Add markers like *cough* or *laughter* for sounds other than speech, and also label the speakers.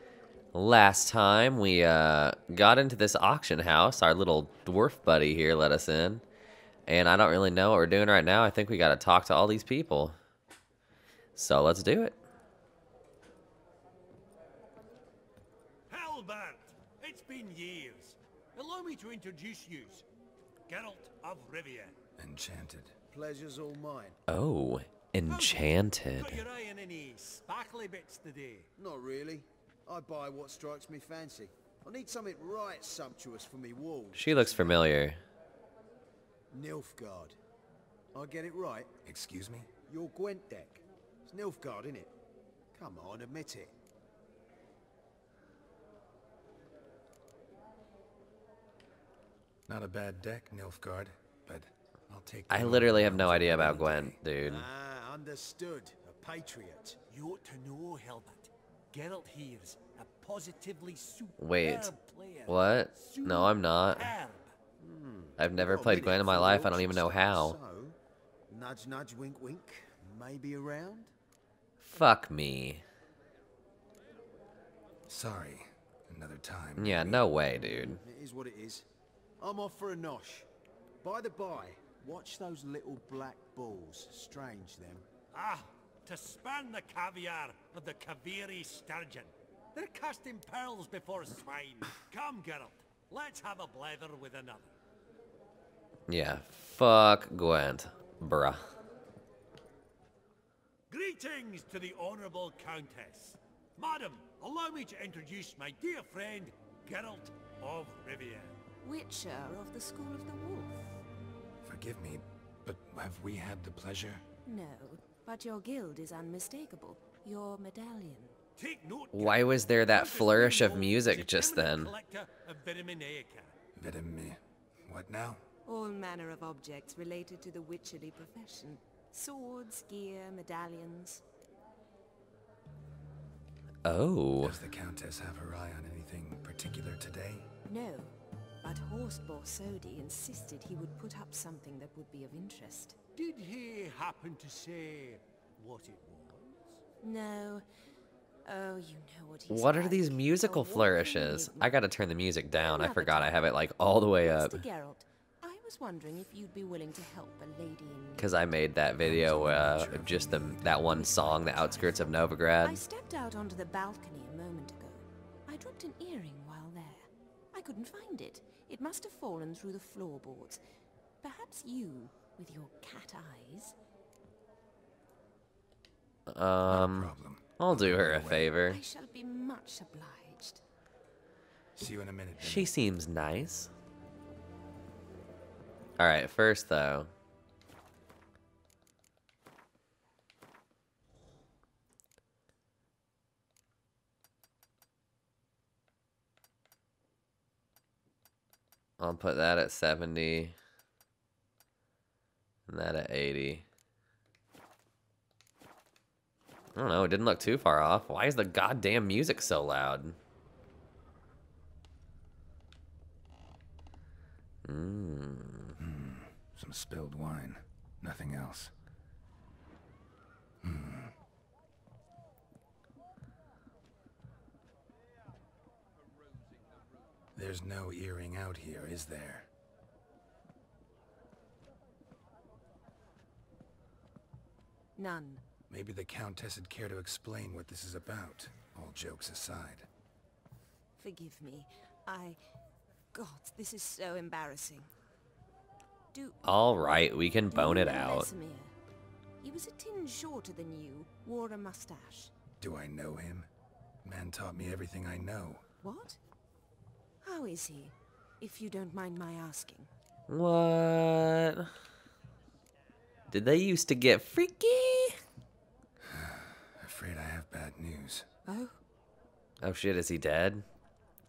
Speaker 1: Last time, we uh, got into this auction house. Our little dwarf buddy here let us in. And I don't really know what we're doing right now. I think we got to talk to all these people. So let's do it.
Speaker 2: Halbert, it's been years. Allow me to introduce you. Geralt of Rivia.
Speaker 3: Enchanted.
Speaker 4: Pleasure's all mine.
Speaker 1: Oh, enchanted.
Speaker 2: Got your eye on any sparkly bits today?
Speaker 4: Not really. I buy what strikes me fancy. I need something right sumptuous for me walls.
Speaker 1: She looks familiar.
Speaker 4: Nilfgaard. I get it right?
Speaker 3: Excuse me?
Speaker 4: Your Gwent deck. It's Nilfgaard, isn't it? Come on, admit it.
Speaker 3: Not a bad deck, Nilfgaard, but I'll take
Speaker 1: I literally have no idea about
Speaker 3: Gwent,
Speaker 1: dude.
Speaker 4: Ah, understood. A patriot.
Speaker 2: You ought to know, Halbert. Geralt here's a positively superb
Speaker 1: Wait,
Speaker 2: player.
Speaker 1: What? No, I'm not.
Speaker 2: Superb.
Speaker 1: I've never
Speaker 4: Got
Speaker 1: played Gwent in my life. I don't even know how.
Speaker 4: So, nudge, nudge, wink, wink. Maybe around?
Speaker 1: Fuck me.
Speaker 3: Sorry. Another time.
Speaker 1: Yeah, no way, dude.
Speaker 4: It is what it is. I'm off for a nosh. By the by, watch those little black balls. Strange, them.
Speaker 2: Ah, to span the caviar of the Kaviri sturgeon. They're casting pearls before swine. Come, Geralt. Let's have a blather with another.
Speaker 1: Yeah, fuck Gwent. Bruh.
Speaker 2: Greetings to the Honourable Countess. Madam, allow me to introduce my dear friend, Geralt of Rivia.
Speaker 5: Witcher of the School of the Wolf.
Speaker 3: Forgive me, but have we had the pleasure?
Speaker 5: No, but your guild is unmistakable. Your medallion.
Speaker 2: Take note,
Speaker 1: Why was there that flourish of music just then?
Speaker 2: collector of Vitaminaica.
Speaker 3: Vitam... What now?
Speaker 5: All manner of objects related to the witcherly profession. Swords, gear, medallions.
Speaker 1: Oh.
Speaker 3: Does the Countess have her eye on anything particular today?
Speaker 5: No, but Horst Borsodi insisted he would put up something that would be of interest.
Speaker 2: Did he happen to say what it was?
Speaker 5: No. Oh, you know what he's
Speaker 1: What are these musical
Speaker 5: walking
Speaker 1: flourishes? I gotta turn the music down. I
Speaker 5: Another
Speaker 1: forgot I have it like all the way up.
Speaker 5: Mr. Geralt, I was wondering if you'd be willing to help a lady in
Speaker 1: Because I made that video uh, of just the, that one song, The Outskirts of Novigrad.
Speaker 5: I stepped out onto the balcony a moment ago. I dropped an earring while there. I couldn't find it. It must have fallen through the floorboards. Perhaps you, with your cat eyes.
Speaker 1: Um,
Speaker 3: Problem.
Speaker 1: I'll do her a favor.
Speaker 5: I shall be much obliged.
Speaker 3: See you in a minute. Vinny.
Speaker 1: She seems nice. Alright, first though. I'll put that at 70. And that at 80. I don't know, it didn't look too far off. Why is the goddamn music so loud?
Speaker 3: Some spilled wine. Nothing else. Hmm. There's no earring out here, is there?
Speaker 5: None.
Speaker 3: Maybe the Countess would care to explain what this is about, all jokes aside.
Speaker 5: Forgive me. I. God, this is so embarrassing. Do.
Speaker 1: Alright, we can
Speaker 5: do
Speaker 1: bone it out.
Speaker 5: Vesemir? He was a tinge shorter than you, wore a mustache.
Speaker 3: Do I know him? Man taught me everything I know.
Speaker 5: What? How is he, if you don't mind my asking?
Speaker 1: What? Did they used to get freaky? *sighs*
Speaker 3: Afraid I have bad news.
Speaker 5: Oh,
Speaker 1: Oh shit, is he dead?